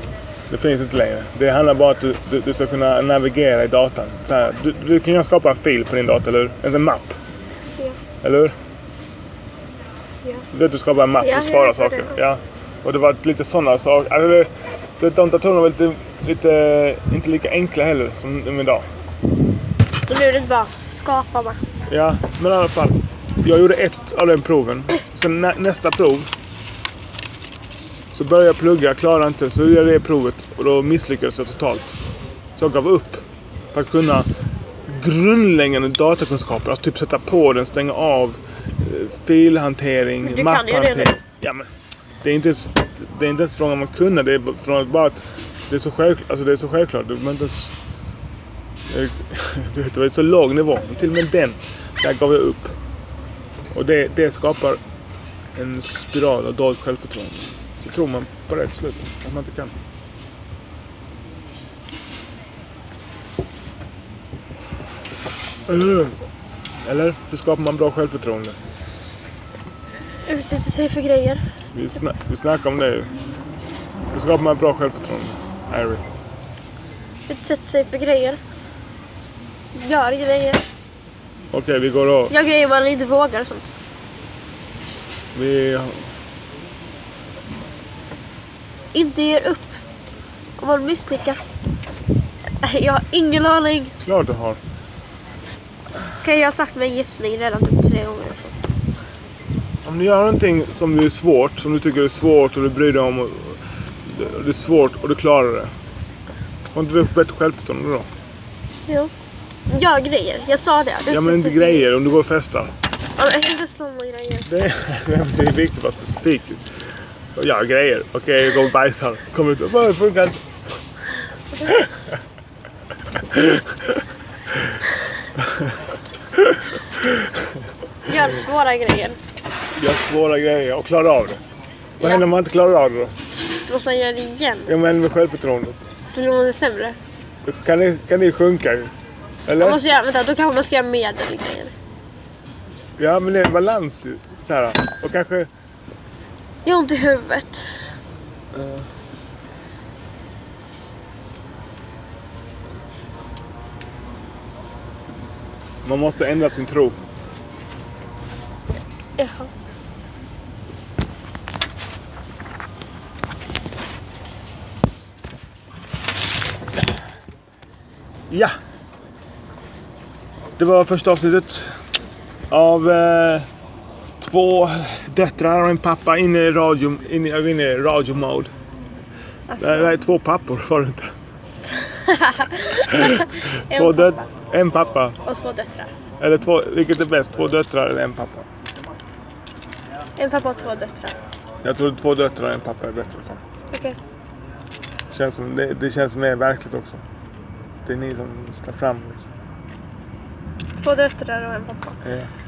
Det finns inte längre. Det handlar bara om att du, du, du ska kunna navigera i datan. Så här, du, du kan ju skapa en fil på din dator, eller hur? En, en mapp, Ja. eller hur? Ja. Du vet, du skapar en mapp Ja, och jag sparar vet vad det saker. är. Ja. Och det var lite sådana saker. Alltså, det- det, de datorerna var lite, lite, inte lika enkla heller som de är idag. Och nu är det bara skapa bara. Ja, men i alla fall. Jag gjorde ett av den proven. Sen nä, nästa prov. Så började jag plugga, klarade inte. Så gjorde jag det provet och då misslyckades jag totalt. Så jag gav upp. För att kunna grundläggande datakunskaper. Alltså typ sätta på den, stänga av. eh, Filhantering, Men du kan ju mapphantering. det nu. Ja, men det är inte ens, det är inte ens frågan om att kunna. Det är b- frågan bara att det är så självklart. Alltså det är så självklart. Du behöver inte ens Eh, Du vet, det var ju så låg nivå. Men Till och med den, där gav jag upp. Och det, det skapar en spiral av dåligt självförtroende. Så tror man på det till slut, att man inte kan. Eh, Eller? Hur skapar man bra självförtroende? Utsätter sig för grejer. Vi, sna- vi snackar om det ju. Hur skapar man bra självförtroende? Harry. Utsätter sig för grejer. Gör grejer. Okej, vi går och... Gör grejer man inte vågar och sånt. Vi... Inte ger upp. Om man misslyckas. Jag har ingen aning. Klart du har. Kan jag ha sagt mig en gissning redan typ tre gånger? och så. Om du gör någonting som är svårt, som du tycker är svårt och du bryr dig om och och det är svårt och du klarar det. Har inte du bättre självförtroende då? Jo. Gör grejer. Jag sa det. Ja Utsätter men inte sig för grejer, om du går och festar. Ja, men inte sådana grejer. Det är, det är viktigt att vara specifik. Ja, grejer. Okej, jag går och bajsar. Kommer ut och bara, det funkar inte. Gör svåra grejer. Gör svåra grejer och klarar av det. Vad Ja. händer om man inte klarar av det då? Då måste man göra det igen. Ja, men med självförtroendet. Då blir man sämre. Då Kan det, kan det sjunka ju. Eller? Man måste göra, vänta, då kanske man ska göra medelgrejer. Ja, men det är en balans ju. Så här. Och kanske... Jag har ont i huvudet. Eh. Man måste ändra sin tro. Jaha. Ja! Det var första avsnittet av eh, två döttrar och en pappa inne i radio, inne, jag var inne i radiomode. Alltså. Det här det här är två pappor, var det inte? En Två död, pappa en pappa. och två döttrar. Eller två, vilket är bäst? Två döttrar eller en pappa? En pappa och två döttrar. Jag tror två döttrar och en pappa är bättre. Fan. Okej. Känns som, det, det känns mer verkligt också. Det är ni som ska fram liksom. Två döttrar och en pappa. Ja.